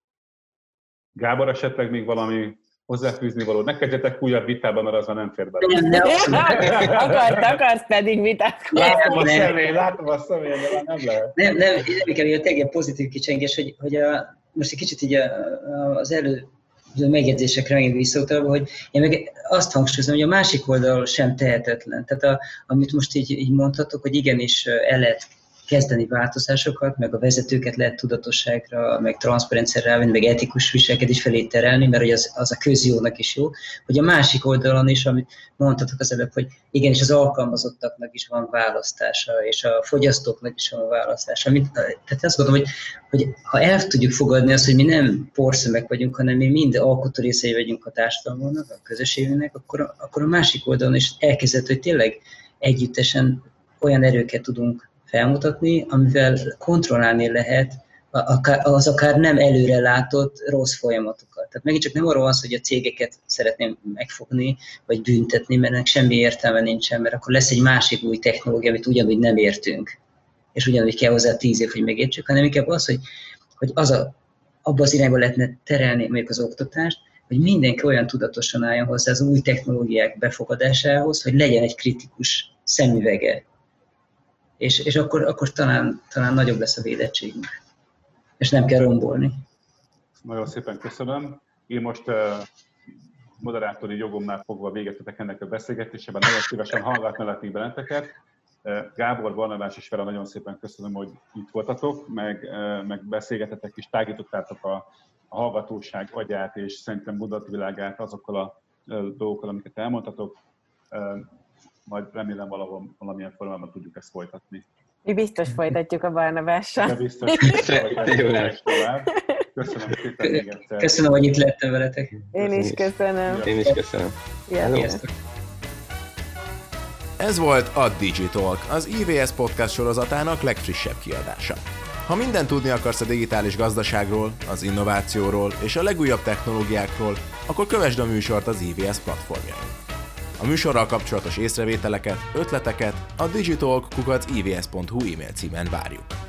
Gábor, esetleg még valami hozzáfűzni való. Ne kezdjetek újabb vitába, mert az már nem fér bele. Nem, nem. Akart, akarsz pedig vitát. Látom a személy, látom a személy, de nem lehet. Nem, nem, nem kell, hogy tényleg pozitív kicsengés, hogy, hogy a, most egy kicsit így a, a, az elő megjegyzésekre megint visszautalva, hogy én meg azt hangsúlyozom, hogy a másik oldal sem tehetetlen. Tehát a, amit most így, így mondhatok, hogy igenis el lehet kezdeni változásokat, meg a vezetőket lehet tudatosságra, meg transzparenciára rávenni, meg etikus viselkedés felé terelni, mert hogy az, az a közjónak is jó. Hogy a másik oldalon is, amit mondhatok az előbb, hogy igenis az alkalmazottaknak is van választása, és a fogyasztóknak is van választása. Amit, tehát azt gondolom, hogy, hogy ha el tudjuk fogadni azt, hogy mi nem porszemek vagyunk, hanem mi mind alkotó részei vagyunk a társadalomnak, a közösségünknek, akkor, akkor a másik oldalon is elkezdett, hogy tényleg együttesen olyan erőket tudunk felmutatni, amivel kontrollálni lehet az akár nem előre látott rossz folyamatokat. Tehát megint csak nem arról van hogy a cégeket szeretném megfogni, vagy büntetni, mert ennek semmi értelme nincsen, mert akkor lesz egy másik új technológia, amit ugyanúgy nem értünk, és ugyanúgy kell hozzá tíz év, hogy megértsük, hanem inkább az, hogy, hogy az a, abba az irányba lehetne terelni mondjuk az oktatást, hogy mindenki olyan tudatosan álljon hozzá az új technológiák befogadásához, hogy legyen egy kritikus szemüvege és, és akkor, akkor talán, talán nagyobb lesz a védettségünk, és nem kell rombolni. Nagyon szépen köszönöm. Én most uh, moderátori jogomnál fogva végetetek ennek a beszélgetésében. Nagyon szívesen hallgatnálak benneteket. Gábor, Barnabás és Vera, nagyon szépen köszönöm, hogy itt voltatok, meg, meg beszélgetetek és tágítottátok a, a hallgatóság agyát és szerintem mudatvilágát azokkal a dolgokkal, amiket elmondtatok majd remélem valahol valamilyen formában tudjuk ezt folytatni. Mi biztos folytatjuk a Barnabással. De biztos, hogy Köszönöm szépen még egyszer. Köszönöm, hogy itt lettem veletek. Én is köszönöm. Én is köszönöm. Sziasztok. Ez volt a Digitalk, az IVS podcast sorozatának legfrissebb kiadása. Ha mindent tudni akarsz a digitális gazdaságról, az innovációról és a legújabb technológiákról, akkor kövesd a műsort az IVS platformjain. A műsorral kapcsolatos észrevételeket, ötleteket a digitalk.ivs.hu e-mail címen várjuk.